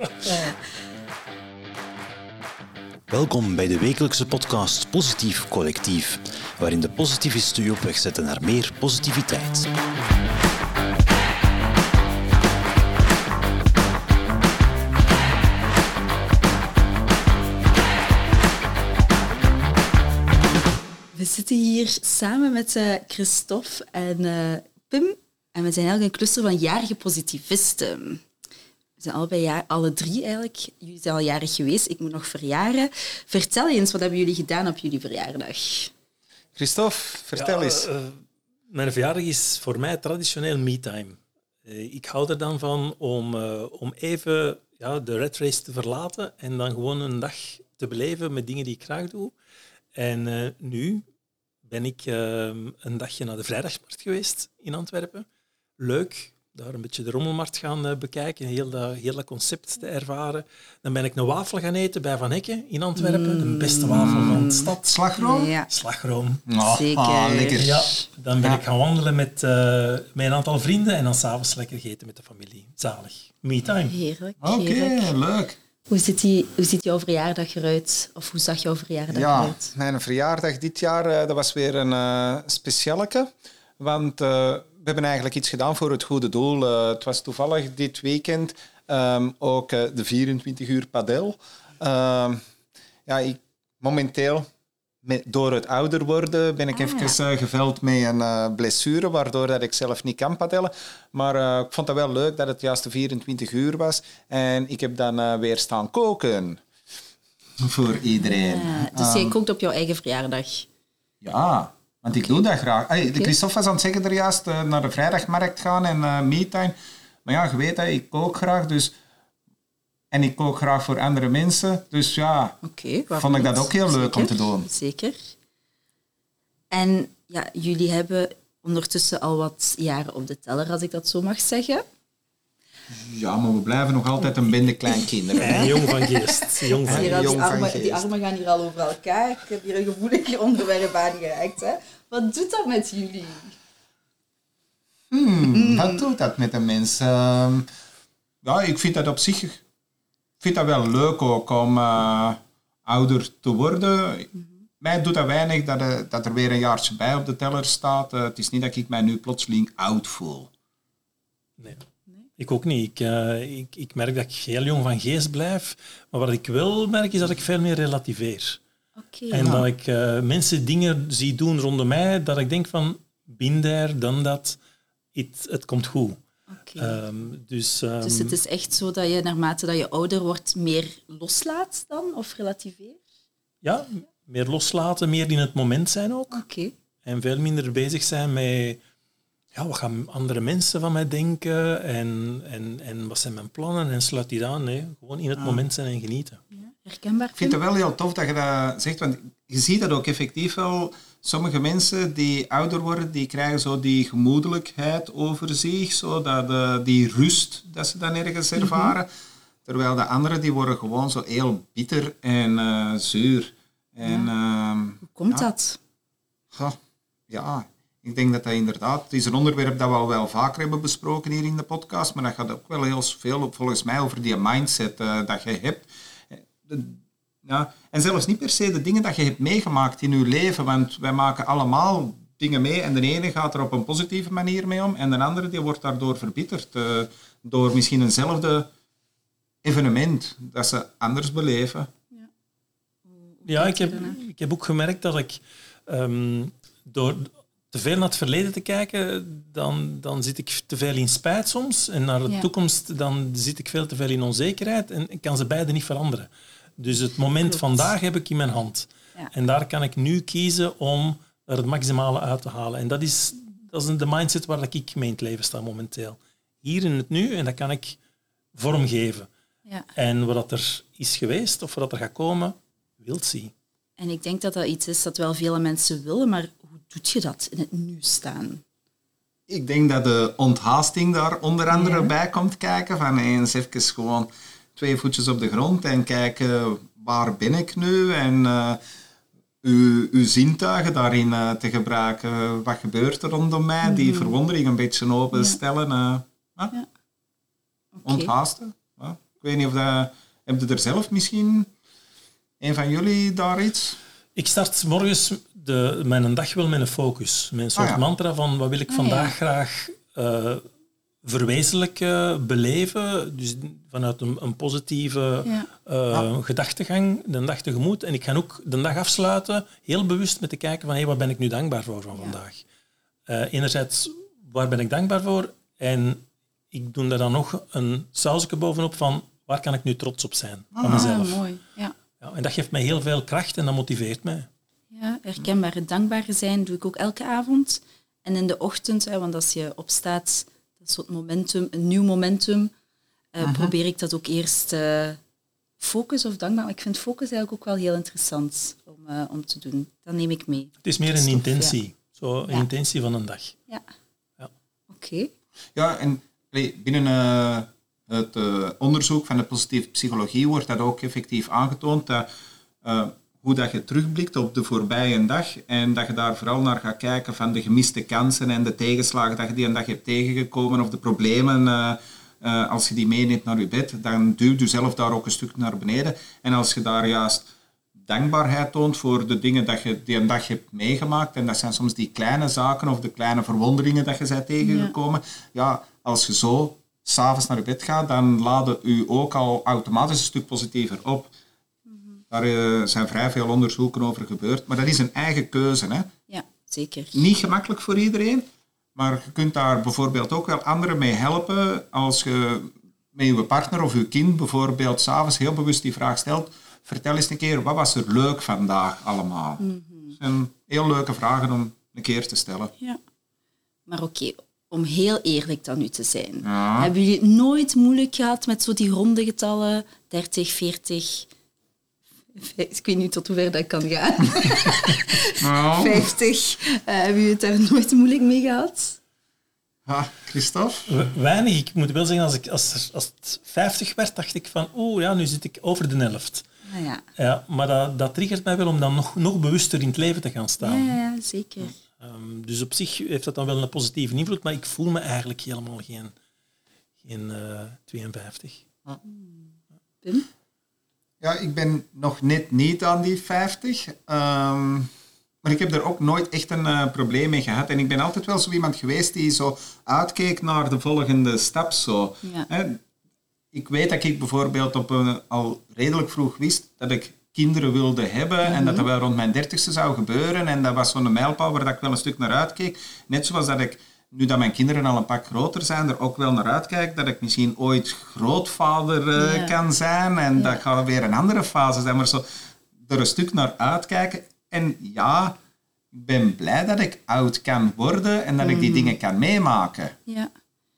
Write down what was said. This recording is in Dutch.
Welkom bij de wekelijkse podcast Positief Collectief, waarin de positivisten u op weg zetten naar meer positiviteit. We zitten hier samen met uh, Christophe en uh, Pim. En we zijn eigenlijk een cluster van jarige positivisten. We zijn allebei jaar, alle drie eigenlijk. Jullie zijn al jarig geweest. Ik moet nog verjaren. Vertel eens, wat hebben jullie gedaan op jullie verjaardag? Christophe, vertel Ja, eens. eh, mijn verjaardag is voor mij traditioneel me-time. Eh, ik hou er dan van om, eh, om even ja, de red race te verlaten en dan gewoon een dag te beleven met dingen die ik graag doe. En eh, nu ben ik een dagje naar de Vrijdagsmarkt geweest in Antwerpen. Leuk, daar een beetje de rommelmarkt gaan eh, bekijken, heel dat, heel dat concept te ervaren. Dan ben ik een wafel gaan eten bij Van Hekken in Antwerpen, de beste wafel van de stad. Slagroom? Ja, Slagroom. Ah, zeker. ah, lekker. Ja, dan ben Ja. ik gaan wandelen met, eh, met een aantal vrienden en dan s'avonds lekker gegeten met de familie. Zalig. Me-time. Heerlijk, Oké, leuk. Hoe ziet, die, hoe ziet jouw verjaardag eruit? Of hoe zag jouw verjaardag Ja, eruit? mijn verjaardag dit jaar eh, dat was weer een eh specialeke. Want we hebben eigenlijk iets gedaan voor het goede doel. Eh, het was toevallig dit weekend ehm, ook eh, de 24 uur padel. Ehm, ja, ik, momenteel, met, door het ouder worden, ben ik Ah, even eh, geveld met een blessure, waardoor dat ik zelf niet kan padellen. Maar ik vond het wel leuk dat het juist de 24 uur was. En ik heb dan weer staan koken. Voor iedereen. Ja, dus Ehm, jij kookt op jouw eigen verjaardag. ja, want ik doe dat graag. Hey, de Christophe was aan het zeggen er juist eh, naar de vrijdagmarkt gaan en me-time. Maar ja, je weet, hè, ik kook graag. Dus... En ik kook graag voor andere mensen. Dus ja, vond ik dat ook heel leuk om te doen. Zeker. En ja, jullie hebben ondertussen al wat jaren op de teller, als ik dat zo mag zeggen. Ja, maar we blijven nog altijd een bende kleinkinderen. En hè. jong van geest. Jong van geest. die, jong van armen, geest. die armen gaan hier al over elkaar. Ik heb hier een gevoelig onderwerp aangeraakt. Hè. Wat doet dat met jullie? Hmm, wat doet dat met een mens? Ehm, ja, ik vind dat op zich... Ik vind dat wel leuk ook om eh, ouder te worden. Mij doet dat weinig dat, er- dat er weer een jaartje bij op de teller staat. Eh, het is niet dat ik mij nu plotseling oud voel. Nee. Ik ook niet. Ik, eh, ik, ik merk dat ik heel jong van geest blijf. Maar wat ik wel merk, is dat ik veel meer relativeer. Oké. En dat ik eh, mensen dingen zie doen rondom mij, dat ik denk van, bin there, dan dat, het, het komt goed. Ehm, dus, ehm, dus het is echt zo dat je naarmate dat je ouder wordt meer loslaat dan? Of relativeert? ja, meer loslaten, meer in het moment zijn ook. Oké. En veel minder bezig zijn met ja, wat gaan andere mensen van mij denken en, en, en wat zijn mijn plannen en sluit die aan. Nee, gewoon in het moment zijn en genieten. Ja, herkenbaar? Ik vind het wel heel tof dat je dat zegt, want je ziet dat ook effectief wel. Sommige mensen die ouder worden, die krijgen zo die gemoedelijkheid over zich, zo dat, eh, die rust dat ze dan ergens ervaren. Terwijl de anderen die worden gewoon zo heel bitter en eh, zuur. En, ehm, Hoe komt ja. dat? Ja, ik denk dat dat inderdaad... Het is een onderwerp dat we al wel vaker hebben besproken hier in de podcast, maar dat gaat ook wel heel veel volgens mij over die mindset eh, dat je hebt. Eh, de- ja, en zelfs niet per se de dingen dat je hebt meegemaakt in je leven, want wij maken allemaal dingen mee en de ene gaat er op een positieve manier mee om en de andere die wordt daardoor verbitterd eh, door misschien eenzelfde evenement dat ze anders beleven. Ja, ik heb, ik heb ook gemerkt dat ik ehm, door te veel naar het verleden te kijken, dan, dan zit ik te veel in spijt soms. En naar de Ja. toekomst, dan zit ik veel te veel in onzekerheid. En ik kan ze beide niet veranderen. Dus het moment Klopt. vandaag heb ik in mijn hand. Ja. En daar kan ik nu kiezen om er het maximale uit te halen. En dat is, dat is de mindset waar ik mee in het leven sta momenteel. Hier in het nu, en dat kan ik vormgeven. Ja. En wat er is geweest, of wat er gaat komen, wilt zien. En ik denk dat dat iets is dat wel vele mensen willen, maar doet je dat in het nu staan? Ik denk dat de onthaasting daar onder andere Ja. bij komt kijken. Van eens even gewoon twee voetjes op de grond en kijken waar ben ik nu en eh, uw, uw zintuigen daarin eh, te gebruiken. Wat gebeurt er rondom mij? Die verwondering een beetje openstellen. eh ja. Ja. Oké. Onthaasten. Ja. Ik weet niet of dat... Heb je er zelf misschien... Een van jullie daar iets? Ik start morgens de, mijn dag wel met een focus. Soort Ah, ja. mantra van wat wil ik Ah, vandaag ja. graag eh, verwezenlijken, beleven. Dus vanuit een, een positieve Ja. eh, gedachtegang de dag tegemoet. En ik ga ook de dag afsluiten, heel bewust met te kijken van hey, wat ben ik nu dankbaar voor van vandaag. Eh, enerzijds, waar ben ik dankbaar voor? En ik doe daar dan nog een sausje bovenop van waar kan ik nu trots op zijn van mezelf. Ah, mooi. Ja. Ja, en dat geeft mij heel veel kracht en dat motiveert mij. Ja, herkenbaar. Het dankbare zijn doe ik ook elke avond. En in de ochtend, hè, want als je opstaat, dat zo'n momentum, een nieuw momentum, eh, probeer ik dat ook eerst eh, focus of dankbaar. Maar ik vind focus eigenlijk ook wel heel interessant om, eh, om te doen. Dat neem ik mee. Het is meer een Stof, intentie. Zo een Ja. intentie van een dag. Ja. Ja. Oké. Ja, en binnen eh, het onderzoek van de positieve psychologie wordt dat ook effectief aangetoond. Dat, eh, hoe dat je terugblikt op de voorbije dag en dat je daar vooral naar gaat kijken van de gemiste kansen en de tegenslagen dat je die een dag hebt tegengekomen of de problemen. eh, eh, als je die meeneemt naar je bed, dan duwt je zelf daar ook een stuk naar beneden. En als je daar juist dankbaarheid toont voor de dingen dat je die een dag hebt meegemaakt. En dat zijn soms die kleine zaken of de kleine verwonderingen dat je bent tegengekomen. Ja, als je zo s'avonds naar je bed gaat, dan laden u ook al automatisch een stuk positiever op. Daar eh, zijn vrij veel onderzoeken over gebeurd. Maar dat is een eigen keuze. Hè? Ja, zeker. Niet gemakkelijk voor iedereen. Maar je kunt daar bijvoorbeeld ook wel anderen mee helpen. Als je met je partner of je kind bijvoorbeeld s'avonds heel bewust die vraag stelt. Vertel eens een keer, wat was er leuk vandaag allemaal? Dat zijn heel leuke vragen om een keer te stellen. Ja. Maar oké, om heel eerlijk dan nu te zijn. Ja. Hebben jullie het nooit moeilijk gehad met zo die ronde getallen? 30, 40... Ik weet niet tot hoever dat kan gaan. Nou, 50. Eh, hebben jullie het daar nooit moeilijk mee gehad? ja, Christophe? We- Weinig. Ik moet wel zeggen, als, ik, als, er, als het 50 werd, dacht ik van, oeh, ja, nu zit ik over de helft. Nou ja. Ja, maar dat, dat triggert mij wel om dan nog, nog bewuster in het leven te gaan staan. ja, ja, zeker. Ehm, dus op zich heeft dat dan wel een positieve invloed, maar ik voel me eigenlijk helemaal geen, geen eh, 52. Pim? Ja, ik ben nog net niet aan die 50. ehm, maar ik heb er ook nooit echt een eh, probleem mee gehad. En ik ben altijd wel zo iemand geweest die zo uitkeek naar de volgende stap. Zo. Ja. Hè, ik weet dat ik bijvoorbeeld op een, al redelijk vroeg wist dat ik kinderen wilde hebben en dat dat wel rond mijn dertigste zou gebeuren. En dat was zo'n mijlpaal waar dat ik wel een stuk naar uitkeek. Net zoals dat ik, nu dat mijn kinderen al een pak groter zijn, er ook wel naar uitkijk dat ik misschien ooit grootvader eh, Ja. kan zijn. En dat gaat weer een andere fase zijn. Maar zo er een stuk naar uitkijken. En ja, ik ben blij dat ik oud kan worden en dat ik die dingen kan meemaken. Ja.